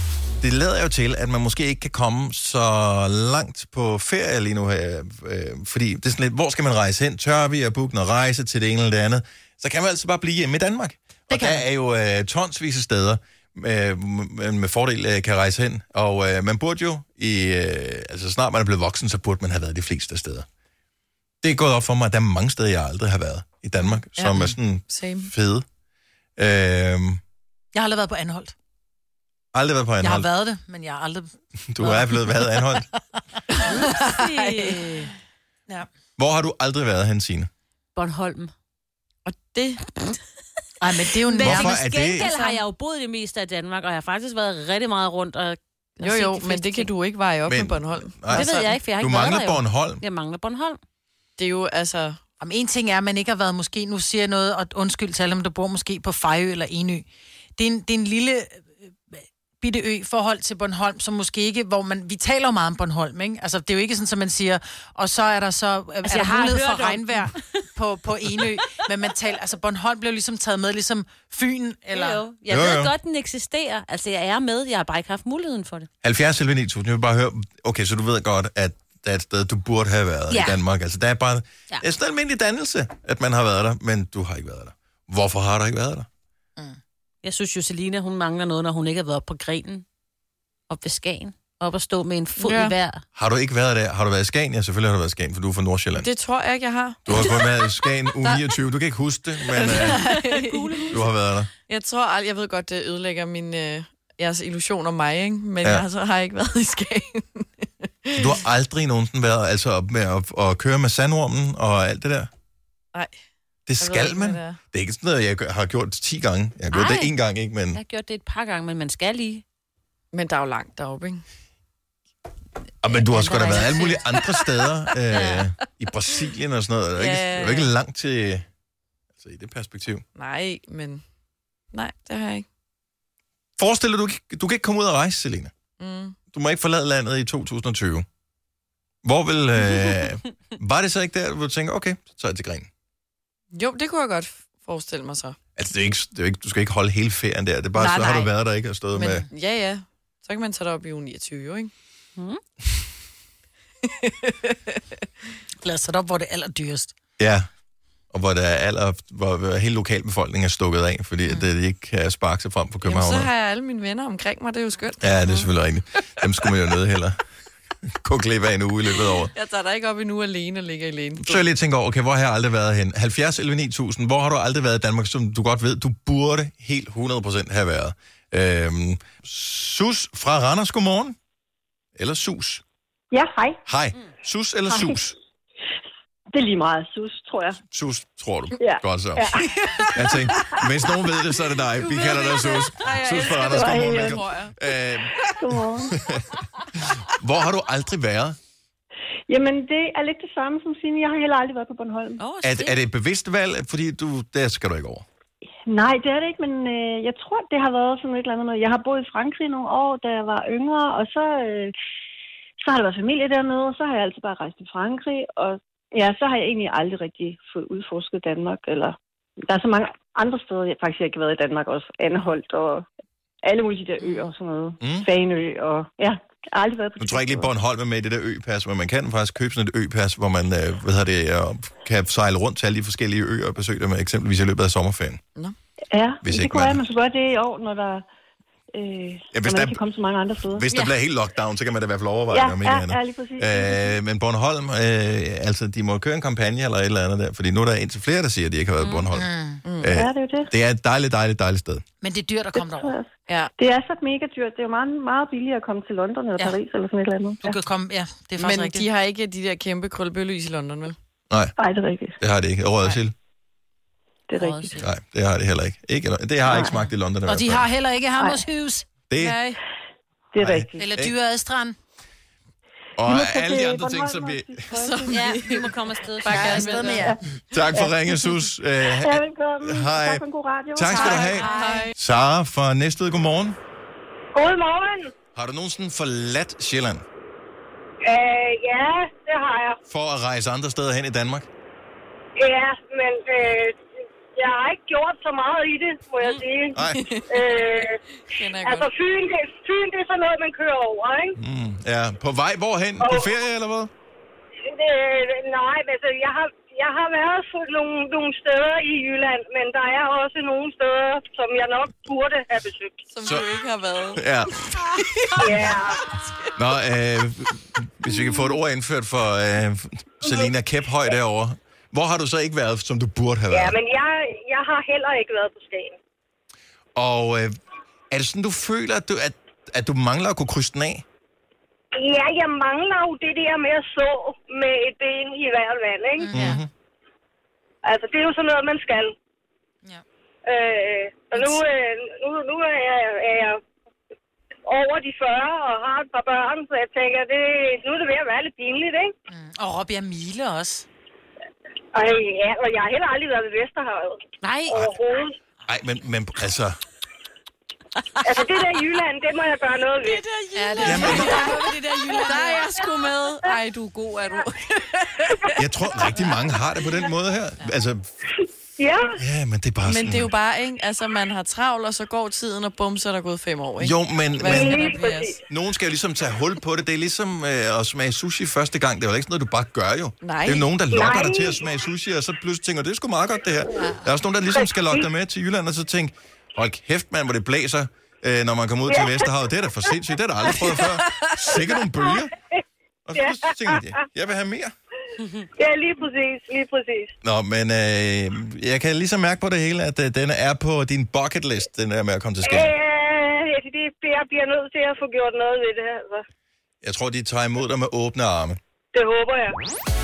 det lader jo til, at man måske ikke kan komme så langt på ferie lige nu her, øh, fordi det er sådan lidt, hvor skal man rejse hen? Tør vi at booke noget rejse til det ene eller det andet? Så kan man altså bare blive hjemme i Danmark. og kan der man. er jo øh, tonsvis af steder, øh, man med fordel øh, kan rejse hen. Og øh, man burde jo, i, øh, altså snart man er blevet voksen, så burde man have været de fleste steder. Det er gået op for mig, at der er mange steder, jeg aldrig har været i Danmark, Ja. som er sådan Same. fede. Øh, Jeg har aldrig været på Anholdt. aldrig været på Jeg har Anholdt. været det, men jeg har aldrig... Du er blevet været anholdt. Ej. Ja. Hvor har du aldrig været hen, Signe? Bornholm. Og det... Ej, men det er jo Men Hvorfor nærmest... er det- til gengæld har jeg jo boet det meste af Danmark, og jeg har faktisk været rigtig meget rundt. Og og Jo, set jo, de men fleste det kan ting. du ikke veje op Men- med Bornholm. Nej. Altså- Det ved jeg ikke, for jeg har Altså, Du ikke været mangler der jo. Bornholm. Jeg mangler Bornholm. Det er jo altså... Jamen, en ting er, at man ikke har været måske... Nu siger jeg noget, og undskyld til alle, om du bor måske på Fejø eller Enø. Det er en, det er en lille øh, bitte ø i forhold til Bornholm, som måske ikke, hvor man, vi taler jo meget om Bornholm, ikke? Altså, det er jo ikke sådan, at man siger, og så er der så altså, er der jeg har mulighed hørt for om regnvejr på, på Enø, men man taler, altså Bornholm blev ligesom taget med, ligesom Fyn, eller... Eller? Jo, jeg Jo, jo, jo. ved godt, den eksisterer. Altså, jeg er med. Jeg har bare ikke haft muligheden for det. 70 11 9000, jeg vil bare høre, okay, så du ved godt, at der er et sted, du burde have været ja. Ja. i Danmark. Altså, der er bare, ja. Ja. det er sådan en almindelig dannelse, at man har været der, men du har ikke været der. Hvorfor har du ikke været der? Jeg synes jo, Selina, hun mangler noget, når hun ikke har været op på grenen. Op ved Skagen. Op og stå med en fod ja. Ja. i hver. Har du ikke været der? Har du været i Skagen? Ja, selvfølgelig har du været i Skagen, for du er fra Nordsjælland. Det... Det tror jeg ikke, jeg har. Du har kun været i Skagen u 29. Du kan ikke huske det, men øh, du har været der. Jeg tror aldrig, jeg ved godt, det ødelægger min, øh, jeres illusion om mig, ikke? men Ja. ja. jeg altså, har ikke været i Skagen. Så Du har aldrig nogensinde været altså, op med at, at køre med sandormen og alt det der? Nej. Det Jeg ved skal ikke, man. hvad det Det er. er ikke sådan noget, jeg gør- har gjort 10 gange. Jeg har gjort Ej. det én gang, ikke? Men Jeg har gjort det et par gange, men man skal lige. Men der er jo langt deroppe, ikke? Og Ah, men du har sgu da der er været ikke alle mulige andre steder, øh, i Brasilien og sådan noget. Det er jo ikke, Ja. det er jo ikke langt til, altså i det perspektiv. Nej, men... Nej, det har jeg ikke. Forestil dig, du, ikke- du kan ikke komme ud og rejse, Selina. Mm. Du må ikke forlade landet i 2020. Hvor vil, øh, var det så ikke der, hvor du tænker, okay, så tager jeg til Gren. Jo, det kunne jeg godt forestille mig så. Altså, det er ikke, det er ikke, du skal ikke holde hele ferien der. Det er bare, nej, Nej, så har nej. du været der ikke og stået Men men... med... ja, ja. Så kan man tage det op i uge 29, jo, ikke? Hmm? Lad os sætte op, hvor det er allerdyrest. Ja, og hvor, der er aller, hvor, hvor hele lokalbefolkningen er stukket af, fordi mm. det, de ikke kan sparke sig frem på Jamen, København. så har jeg alle mine venner omkring mig, det er jo skønt. Ja, det er selvfølgelig rigtigt. Dem skulle man jo nødt heller gå glip af en uge i løbet af året. Jeg tager dig ikke op endnu alene og ligger alene. Så jeg lige tænker over, okay, hvor har jeg aldrig været hen? 70 11 9000, hvor har du aldrig været i Danmark, som du godt ved, du burde helt 100% have været? Øhm, sus fra Randers, godmorgen. Eller sus. Ja, hej. Hej. Sus eller Hej. sus? Det er lige meget sus, tror jeg. Sus, tror du. Ja. Godt så. Jeg tænkte, hvis nogen ved det, så er det dig. Vi kalder dig sus. Sus fra Randers, det. godmorgen. Ej, velkommen. Øhm, Godmorgen. hvor har du aldrig været? Jamen, det er lidt det samme som Signe. Jeg har heller aldrig været på Bornholm. Åh, Er, se. er det et bevidst valg? Fordi du, der skal du ikke over. Nej, det er det ikke, men øh, jeg tror, det har været sådan et eller andet noget. Jeg har boet i Frankrig nogle år, da jeg var yngre, og så, øh, så har der været familie dernede, og så har jeg altid bare rejst til Frankrig, og ja, så har jeg egentlig aldrig rigtig fået udforsket Danmark, eller der er så mange andre steder, jeg faktisk ikke har været i Danmark også, Anholdt og alle mulige de der øer og sådan noget, Mm. mm. Fanø, og ja, jeg har aldrig været på Nu de tror jeg ikke lige, steder. Bornholm er med i det der øpas, men man kan faktisk købe sådan et øpas, hvor man øh, hvad hedder det, øh, kan sejle rundt til alle de forskellige øer og besøge dem, eksempelvis i løbet af sommerferien. Ja, Hvis hvis ikke det kunne man- være, at man skulle gøre det i år, når der, øh, ja, hvis når man der- ikke kan komme så mange andre steder. Hvis der ja. bliver helt lockdown, så kan man da i hvert fald overveje ja, det, om ikke ja, andet. ja, lige Øh, præcis. men Bornholm, øh, altså de må køre en kampagne eller et eller andet der, fordi nu er der indtil flere, der siger, at de ikke har været på Bornholm. Mm. Øh, ja, det er jo det. det er et dejligt, dejligt, dejligt sted. Men det er dyrt at komme derover. Ja. Det er så mega dyrt. Det er jo meget, meget billigere at komme til London eller Ja. ja. Paris eller sådan et eller andet. Du kan komme, ja, det er faktisk Men rigtigt. de har ikke de der kæmpe krøllebølgelys i London, vel? Nej, Nej, det er rigtigt. det har det ikke. Røget til? Det er rigtigt. Nej, det har det heller ikke. ikke det har jeg ikke Nej. smagt i London. i Og hvert de fald. har heller ikke Hammershus. det. Nej. Det er Ej. rigtigt. Eller Dyreadstrand. Og Så alle de det er andre ting, som Bornholm vi... og Tyskland. Ja, vi må komme afsted. Bare Ja, gerne med afsted med dig. jer. Tak for ringe, Sus. Øh, Ja, velkommen. Hej. Tak for en god radio. tak skal du have. Sara fra Næstved, godmorgen. Godmorgen. Har du nogensinde forladt Sjælland Øh, ja, det har jeg. for at rejse andre steder hen i Danmark? Ja, men øh, jeg har ikke gjort så meget i det, må jeg sige. Nej. Øh, Kender jeg altså, Mm. godt. Fyn det, Fyn, det er sådan noget, man kører over, ikke? Mm, ja. På vej hvorhen? På ferie eller hvad? Øh, nej, men altså, jeg har, jeg har været på nogle, nogle steder i Jylland, men der er også nogle steder, som jeg nok burde have besøgt. Som Så- du ikke har været. Ja. Ja, Nå, øh, hvis vi kan få et ord indført for øh, Selina Kæphøj derovre. Hvor har du så ikke været, som du burde have ja været? men jeg, jeg har heller ikke været på Skagen. Og øh, er det sådan, du føler, at du, at, at du mangler at kunne krydse den af? Ja, jeg mangler jo det der med at så med et ben i hvert vand, ikke? Ja. Altså, det er jo sådan noget, man skal. Ja. Øh, og nu, øh, nu, nu er, jeg, er jeg over de 40 og har et par børn, så jeg tænker, det, nu er det ved at være lidt pinligt, ikke? Mm. Og Robbie og Mile også. Og, ja, og jeg har heller aldrig været ved Vesterhavet Nej, overhovedet. Nej, men, men altså... Altså, det der Jylland, det må jeg gøre noget ved. Ja, det er Jamen, det der Jylland. Der er jeg sgu med. Ej, du er god, er du. jeg tror rigtig mange har det på den måde her. Altså, Ja, ja, men det er bare Men sådan... det er jo bare, ikke? Altså, man har travlt, og så går tiden, og bum, så er der gået fem år, ikke? Jo, men, Hvad skal men der Lige plads? præcis. nogen skal jo ligesom tage hul på det. Det er ligesom øh, at smage sushi første gang. Det er jo ikke sådan noget, du bare gør jo. Nej. Det er jo nogen, der lokker Nej. dig til at smage sushi, og så pludselig tænker, det er sgu meget godt det her. Der er også nogen, der ligesom skal lokke dig med til Jylland, og så tænker, hold kæft mand, hvor det blæser, øh, når man kommer ud til Vesterhavet. Det er da for sindssygt, det har der aldrig prøvet før. Sikkert nogle bølger. Og så tænker jeg, jeg vil have mere. ja, lige præcis, lige præcis. Nå, men øh, jeg kan ligesom mærke på det hele, at øh, den er på din bucket list, den der med at komme til Skagen. Øh, det, jeg bliver nødt til at få gjort noget ved det her, altså. Jeg tror, de tager imod dig med åbne arme. Det håber jeg.